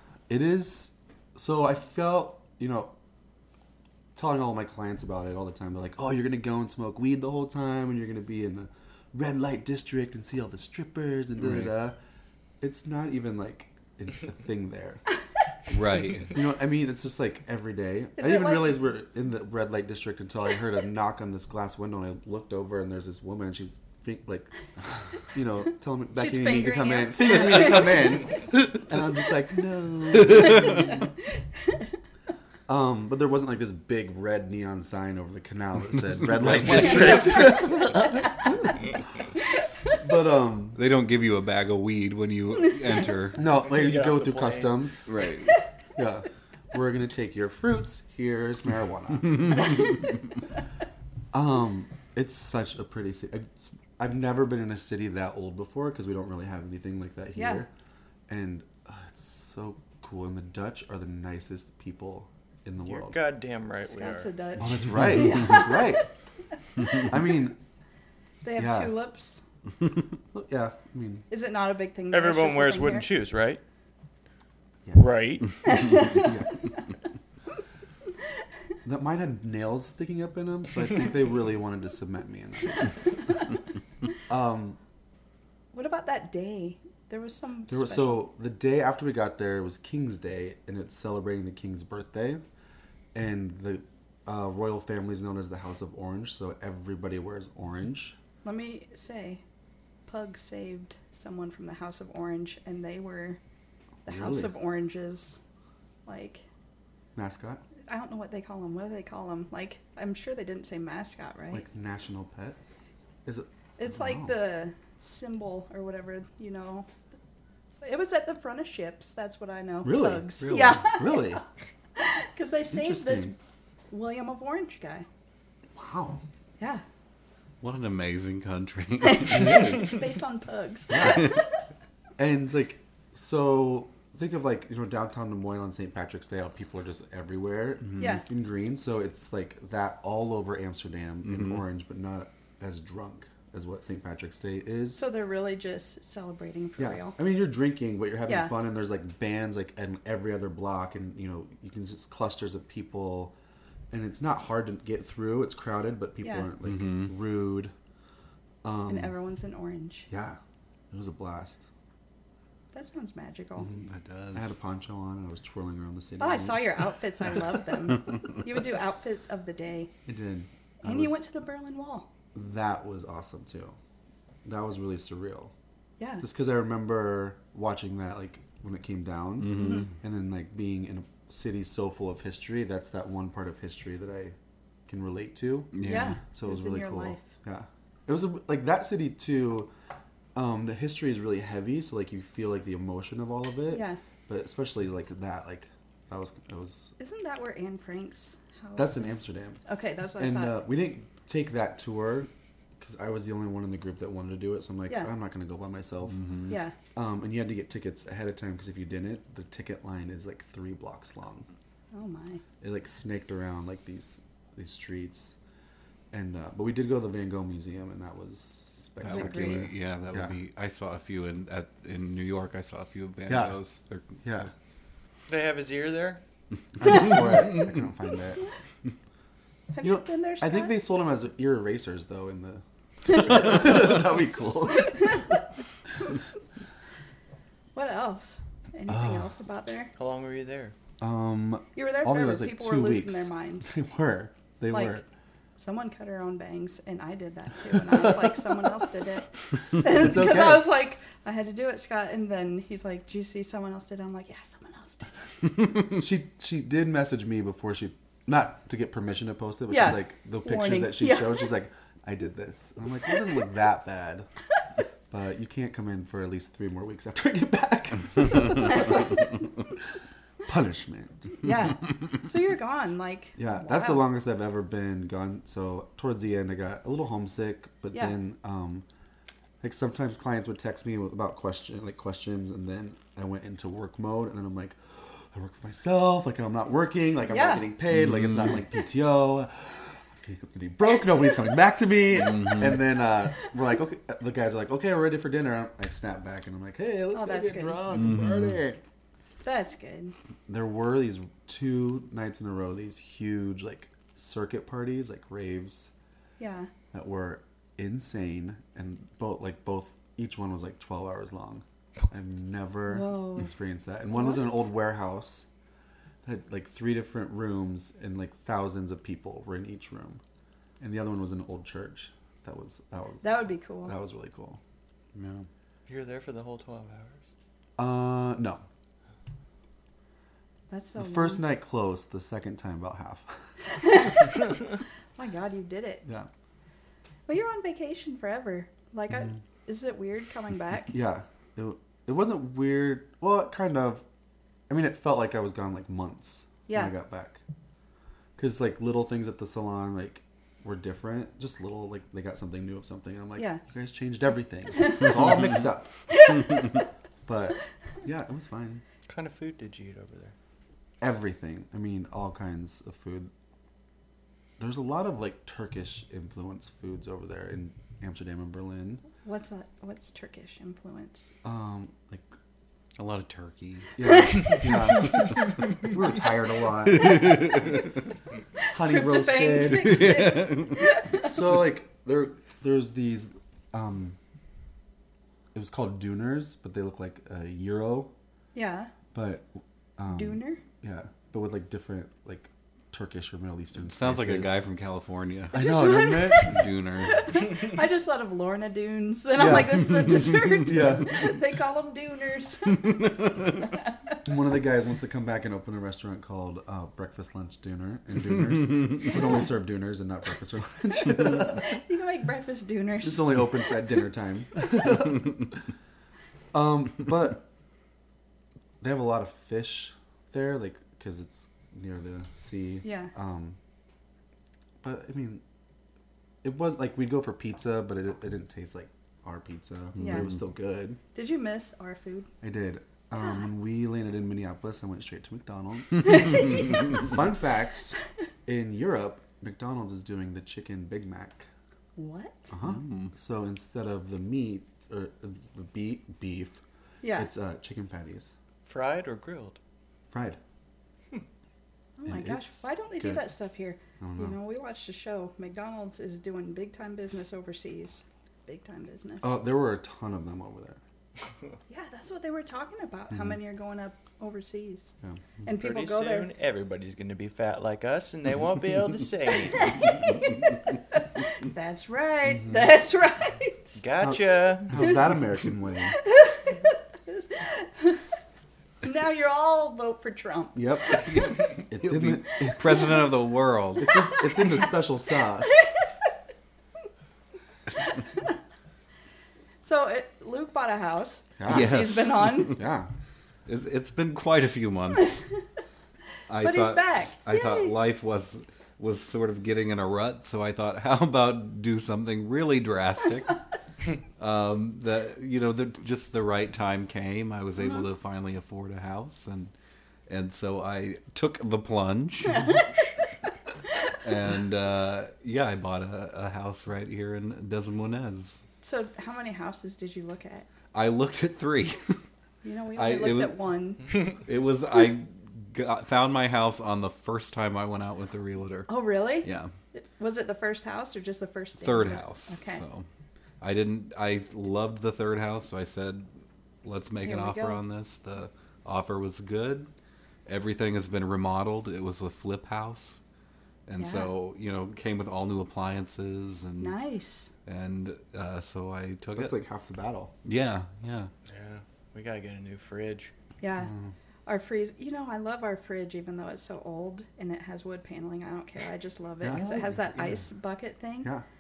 it is. So I felt, you know, telling all my clients about it all the time. They're like, "Oh, you're gonna go and smoke weed the whole time, and you're gonna be in the red light district and see all the strippers and da da da." It's not even like a thing there. Right. You know, I mean, it's just like every day. Is I it didn't even like- realize we're in the red light district until I heard a knock on this glass window, and I looked over, and there's this woman, and she's fin- like, you know, telling me, She's beckoning me to fingering come you. in, fingering me to come in, and I'm just like, no. Um, but there wasn't like this big red neon sign over the canal that said red light district. but um, They don't give you a bag of weed when you enter. no, like you get go off the through plane. customs. Right. Yeah. We're gonna take your fruits. Here's marijuana. um, it's such a pretty city. I've never been in a city that old before because we don't really have anything like that Yeah. here. And uh, it's so cool. And the Dutch are the nicest people in the You're world. goddamn right we Scots are. are Dutch. Oh, that's right. That's right. I mean, They have yeah. tulips. look, yeah. I mean, Is it not a big thing? that it's Everyone just a wears thing wooden here? shoes, right? Yes. Right. yes. that mine had nails sticking up in them, so I think they really wanted to cement me in that. Um, What about that day? There was some. there was, special- so the day after we got there was King's Day, and it's celebrating the King's birthday, and the uh, royal family is known as the House of Orange, so everybody wears orange. Let me say, Pug saved someone from the House of Orange, and they were the House Really? of Oranges. Like Mascot, I don't know what they call them. What do they call them? Like I'm sure they didn't say mascot, right? like national pet, is it? It's I like don't know. the symbol or whatever, you know. It was at the front of ships. That's what I know. Really? Oh, Bugs. Really? Yeah. Really? Because they saved this Interesting. William of Orange guy. Wow. Yeah. What an amazing country. it's based on pugs. And like, so think of like you know downtown Des Moines on St. Patrick's Day, how people are just everywhere Yeah. in green. So it's like that all over Amsterdam Mm-hmm. in orange, but not as drunk as what St. Patrick's Day is. So they're really just celebrating for yeah, real. I mean you're drinking, but you're having Yeah. fun, and there's like bands like in every other block, and you know you can just clusters of people, and it's not hard to get through. It's crowded, but people Yeah. aren't like rude. and everyone's in orange. um, Yeah, it was a blast. That sounds magical. Mm-hmm. That I had a does. poncho on, and I was twirling around the city. Oh, I saw your outfits. I love them. you would do outfit of the day. It did. I And you was- went to the Berlin Wall. That was awesome too. That was really surreal. Yeah. Just because I remember watching that like when it came down, and then like being in a city so full of history. That's that one part of history that I can relate to. yeah. So it was, in really your cool. life. Yeah. It was a, like that city too. Um, the history is really heavy, so like you feel like the emotion of all of it. Yeah. But especially like that, like that was that was Isn't that where Anne Frank's house that's in is? Amsterdam. Okay, that's what and I thought. uh, we didn't take that tour because I was the only one in the group that wanted to do it. So I'm like, Yeah. I'm not going to go by myself. yeah. Um, and you had to get tickets ahead of time because if you didn't, the ticket line is like three blocks long. Oh my. It like snaked around like these these streets. And uh, but we did go to the Van Gogh Museum, and that was That would spectacular. be, yeah, that would Yeah. be. I saw a few in at in New York. I saw a few of Van Yeah. Goghs. They're- Yeah, they have his ear there. I looked for it. I couldn't find it. Have You you, know, been there? I think Scott? they sold them as ear erasers though in the That'd be cool. What else? Anything else about there? How long were you there? Um, You were there Ah. all there forever. was like People two were weeks. losing their minds. They were. They Like, were. someone cut her own bangs, and I did that too. And I was like, someone else did it. Because okay. I was like, I had to do it, Scott. And then he's like, Do you see someone else did it? I'm like, Yeah, someone else did it. she she did message me before she not to get permission to post it, but Yeah. she's like the pictures Warning. that she Yeah. showed, she's like, I did this. And I'm like, it doesn't look that bad. But you can't come in for at least three more weeks after I get back. Punishment. Yeah. so you're gone. Like, Yeah, that's the wow. longest I've ever been gone. So towards the end, I got a little homesick, but Yeah. then um, like sometimes clients would text me with- about question like questions, and then I went into work mode, and then I'm like, I work for myself, like I'm not working, like I'm Yeah. not getting paid, like it's not like PTO. I'm gonna be broke. Nobody's coming back to me, and then uh, we're like, okay, the guys are like, okay, we're ready for dinner. I snap back, and I'm like, hey, let's Oh, go that's get good. drunk, party That's good. there were these two nights in a row these huge like circuit parties like raves Yeah. that were insane and both like both each one was like 12 hours long i've never Whoa. experienced that and one was in an old warehouse that had like three different rooms and like thousands of people were in each room and the other one was in an old church that was that was That would be cool. that was really cool yeah You were there for the whole 12 hours. uh no That's so the first long. night closed the second time about half My God, you did it. yeah But you're on vacation forever. Like, I, Mm-hmm. is it weird coming back? Yeah. It, it wasn't weird. Well, it kind of. I mean, it felt like I was gone like months Yeah. when I got back. Because like little things at the salon like were different. Just little like they got something new of something. And I'm like, Yeah. you guys changed everything. It's all mixed up. but yeah, it was fine. What kind of food did you eat over there? Everything. I mean, all kinds of food. There's a lot of like Turkish influenced foods over there in Amsterdam and Berlin. What's that? What's Turkish influence? Um, like A lot of turkey. Yeah. yeah. we were tired a lot. Honey Tryptophan roasted. kicks in. so like there there's these um it was called Duners, but they look like a Euro. yeah. But um Dooner? Yeah. But with like different like Turkish or Middle Eastern. It sounds like a spices. guy from California. I know, doesn't it? Dooner. I just thought of Lorna Dunes. Then Yeah. I'm like, this is a dessert. Yeah. they call them Dooners. One of the guys wants to come back and open a restaurant called uh, Breakfast Lunch Dooner and Dooners. But only serve Dooners and not breakfast or lunch. you can make breakfast Dooners. It's only open at dinner time. um, but they have a lot of fish there, like because it's near the sea. Yeah. Um, but I mean, it was like we'd go for pizza, but it, it didn't taste like our pizza. Yeah. But it was still good. Did you miss our food? I did. Ah. Um, when we landed in Minneapolis, I went straight to McDonald's. Fun facts: in Europe, McDonald's is doing the chicken Big Mac. What? Uh-huh. So instead of the meat or the beef, beef Yeah. it's uh, chicken patties, Fried or grilled? fried. oh my and gosh. it's Why don't they do good. that stuff here? don't You know. know, we watched a show. McDonald's is doing big time business overseas. Big time business. Oh, there were a ton of them over there. Yeah, that's what they were talking about. Mm-hmm. How many are going up overseas? Yeah. And people Pretty go soon, there. everybody's going to be fat like us, and they won't be able to say anything. That's right. Mm-hmm. That's right. Gotcha. How's that American way? now you're all vote for Trump. Yep. It's in, the, President of the world. it's in the special sauce. So it, Luke bought a house. Yeah. Yes. He's been on. Yeah. It- It's been quite a few months. I But he's back. I thought Yay. life was was sort of getting in a rut, so I thought, how about do something really drastic? um, the you know the, just the right time came. I was Uh-huh. able to finally afford a house, and and so I took the plunge. and uh, yeah, I bought a, a house right here in Des Moines. So how many houses did you look at? I looked at three. You know, we I- only it looked at was- one. It was I got, found my house on the first time I went out with the realtor. Oh, really? Yeah, Was it the first house or just the first? thing? third house. Okay. So I didn't. I loved the third house, so I said, "Let's make Here an we offer go. on this." The offer was good. Everything has been remodeled. It was a flip house, and Yeah. so you know, came with all new appliances and Nice. and uh, so I took That's it. like half the battle. yeah, yeah. Yeah, we gotta get a new fridge. Yeah. Mm. Our freeze, you know, I love our fridge, even though it's so old and it has wood paneling. I don't care. I just love it because it has that ice bucket thing. Yeah.